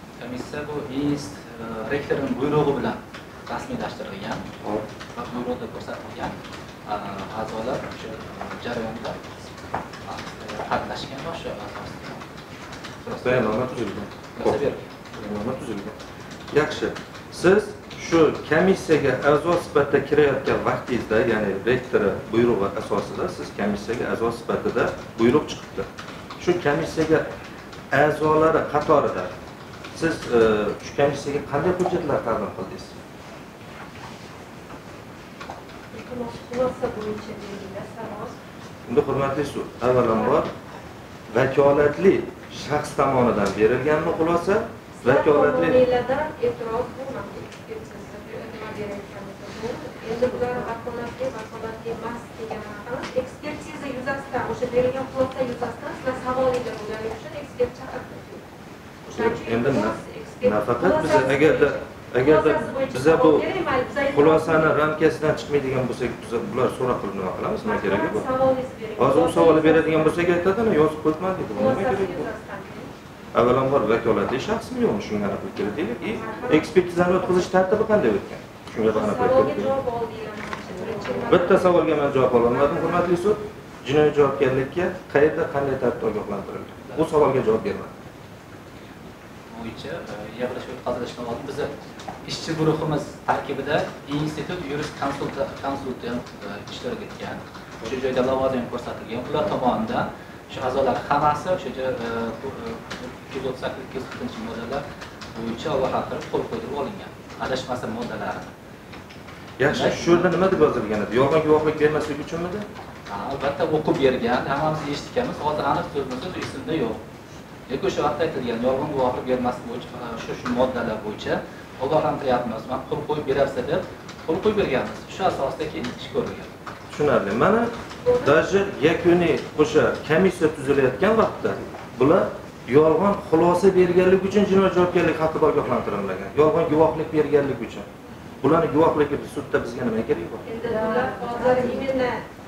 komissiya bu inst e, rektorning buyrug'i bilan rasmiylashtirilgan va buyruqda ko'rsatilgan e, a'zolar o'sha jarayonda e, qatnashgan va shu asosida Bayonnoma tuzilgan. Tuzilgan. Yaxshi. Siz shu komissiyaga a'zo sifatida kirayotgan vaqtingizda, ya'ni rektori buyrug'i asosida siz komissiyaga a'zo sifatida buyruq chiqibdi. Shu komissiyaga a'zolari qatorida siz e, shu komissiyaga qanday hujjatlar taqdim qildingiz? Unda hurmatli sud, avvalambor vakolatli shaxs tomonidan berilganmi xulosa? Vakolatli e'tiroz endi bular vakolatli vakolatli emas degan anaqamiz ekspertiza yuzasidan o'sha berilgan xulosa yuzasidan sizlar savolinglar bo'lganligi uchun ekspert chaqirdik Endi nafaqat xulosasi agarda agarda biza bu xulosani ramkasidan chiqmaydigan bo'lsak bular so'roq qilib nima qilamiz? Nima keragi bering. hozir u savolni beradigan bo'lsak aytadimi? Yozib qo'yibman deydi nima yuzasidan bering. avvalambor vakolatli shaxsmi yo'qmi? Shunga aniqlik kiritaylik и ekspertizani o'tkazish tartibi qanday o'tgan? Shunga aniqlik bitta savolga man javob ololmadim hurmatli sud. Jinoiy javobgarlikka qayerda qanday tartibda ogohlantirilgan bu savolga javob bermadi bo'yicha e, yig'ilish o'tkazilishdan oldin bizni ishchi guruhimiz tarkibida institut yurist konsultant e, ishtirok etgan o'sha joyda lavozim ko'rsatilgan. Ular tomonidan shu a'zolar hammasi o'sha e, ikki yuz o'ttiz sakkiz ikki yuz qirqinchi moddalar bo'yicha ogohlantirib qo'l qo'ydirib olingan adashmasam moddalari yaxshi shu yerda nima deb yozilgan? Edi yolg'on guvohlik bermaslik uchunmidi Ha, albatta o'qib bergan hammamiz eshitganmiz. Hozir aniq so'zma so'z esimda yo'q lekin o'sha vaqtda aytilgan yolg'on guvohlik bermaslik bo'yicha shu shu moddalar bo'yicha ogohlantiryapmiz man qo'l qo'yib berasiz deb qo'l qo'yib berganmiz. Shu asosida keyin ish ko'rilgan. Tushunarli. Mana даже yakuniy o'sha komissiya tuzilayotgan vaqtda bular yolg'on xulosa berganlik uchun jinoiy javobgarlik haqida ogohlantirilmagan. Yolg'on guvohlik berganlik uchun. Bularni guvohligi sudda bizga nima keragi bor Endi bular hozir именно